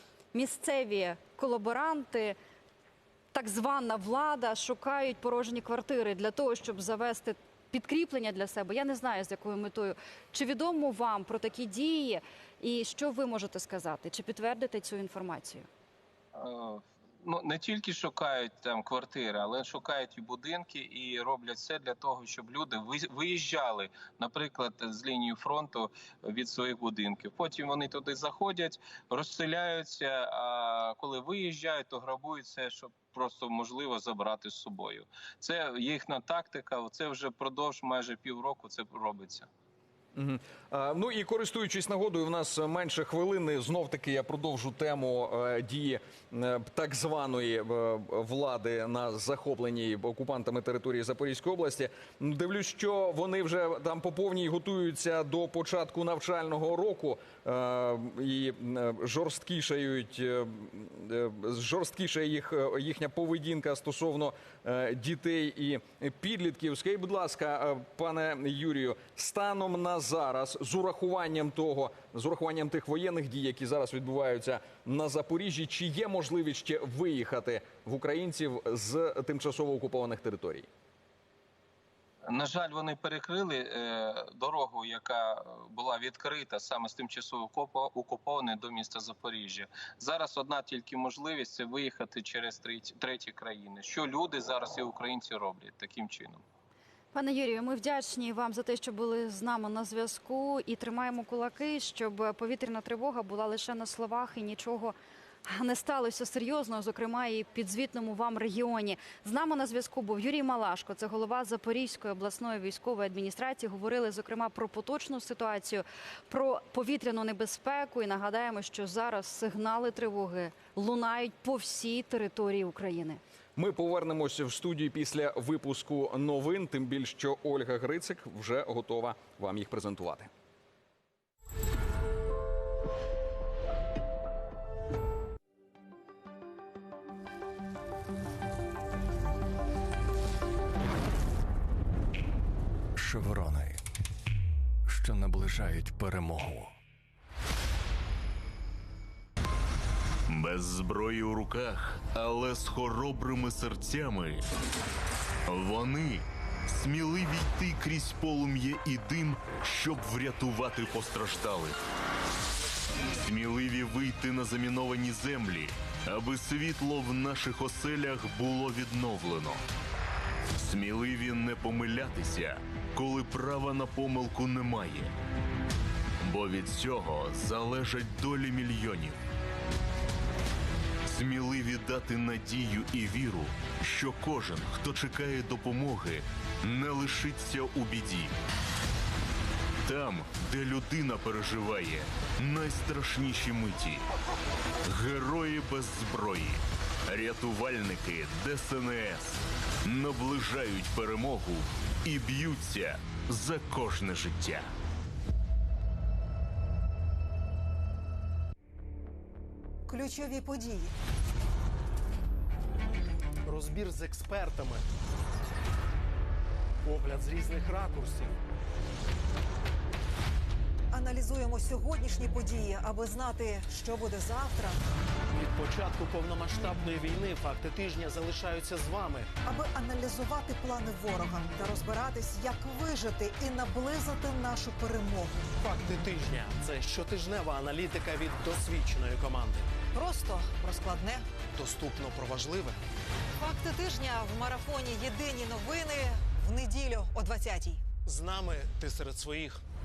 місцеві колаборанти. Так звана влада шукають порожні квартири для того, щоб завести підкріплення для себе. Я не знаю з якою метою. Чи відомо вам про такі дії, і що ви можете сказати? Чи підтвердите цю інформацію? Ну, не тільки шукають там квартири, але шукають і будинки, і роблять все для того, щоб люди ви- виїжджали, наприклад, з лінії фронту від своїх будинків. Потім вони туди заходять, розселяються. А коли виїжджають, то грабують все, щоб просто можливо забрати з собою. Це їхня тактика. Це вже продовж майже півроку це робиться. Ну і користуючись нагодою, в нас менше хвилини. Знов таки я продовжу тему е, дії е, так званої е, влади на захопленій окупантами території Запорізької області. Дивлюсь, що вони вже там по повній готуються до початку навчального року і жорсткішають е, жорсткіше їх е, їхня поведінка стосовно е, дітей і підлітків. Скажіть, будь ласка, пане Юрію, станом на зараз, з урахуванням того, з урахуванням тих воєнних дій, які зараз відбуваються на Запоріжжі, чи є можливість ще виїхати в українців з тимчасово окупованих територій? На жаль, вони перекрили е, дорогу, яка була відкрита саме з тимчасово окупо- окупованої до міста Запоріжжя. Зараз одна тільки можливість це виїхати через треті країни. Що люди зараз і українці роблять таким чином. Пане Юрію, ми вдячні вам за те, що були з нами на зв'язку, і тримаємо кулаки, щоб повітряна тривога була лише на словах і нічого. Не сталося серйозного, зокрема і підзвітному вам регіоні. З нами на зв'язку був Юрій Малашко, це голова Запорізької обласної військової адміністрації. Говорили зокрема про поточну ситуацію, про повітряну небезпеку. І нагадаємо, що зараз сигнали тривоги лунають по всій території України. Ми повернемося в студію після випуску новин. Тим більше, що Ольга Грицик вже готова вам їх презентувати. Шеврони, що наближають перемогу. Без зброї у руках, але з хоробрими серцями. Вони сміливі йти крізь полум'я і дим, щоб врятувати постраждалих. Сміливі вийти на заміновані землі, аби світло в наших оселях було відновлено. Сміливі не помилятися, коли права на помилку немає. Бо від цього залежать долі мільйонів сміливі дати надію і віру, що кожен, хто чекає допомоги, не лишиться у біді. Там, де людина переживає найстрашніші миті. Герої без зброї, рятувальники ДСНС наближають перемогу і б'ються за кожне життя. Ключові події. розбір з експертами, огляд з різних ракурсів. Аналізуємо сьогоднішні події, аби знати, що буде завтра, Від початку повномасштабної війни факти тижня залишаються з вами. аби аналізувати плани ворога та розбиратись, як вижити і наблизити нашу перемогу. Факти тижня це щотижнева аналітика від досвідченої команди. Просто про складне. Доступно про важливе. Факти тижня в марафоні Єдині новини в неділю о 20-й. З нами ти серед своїх.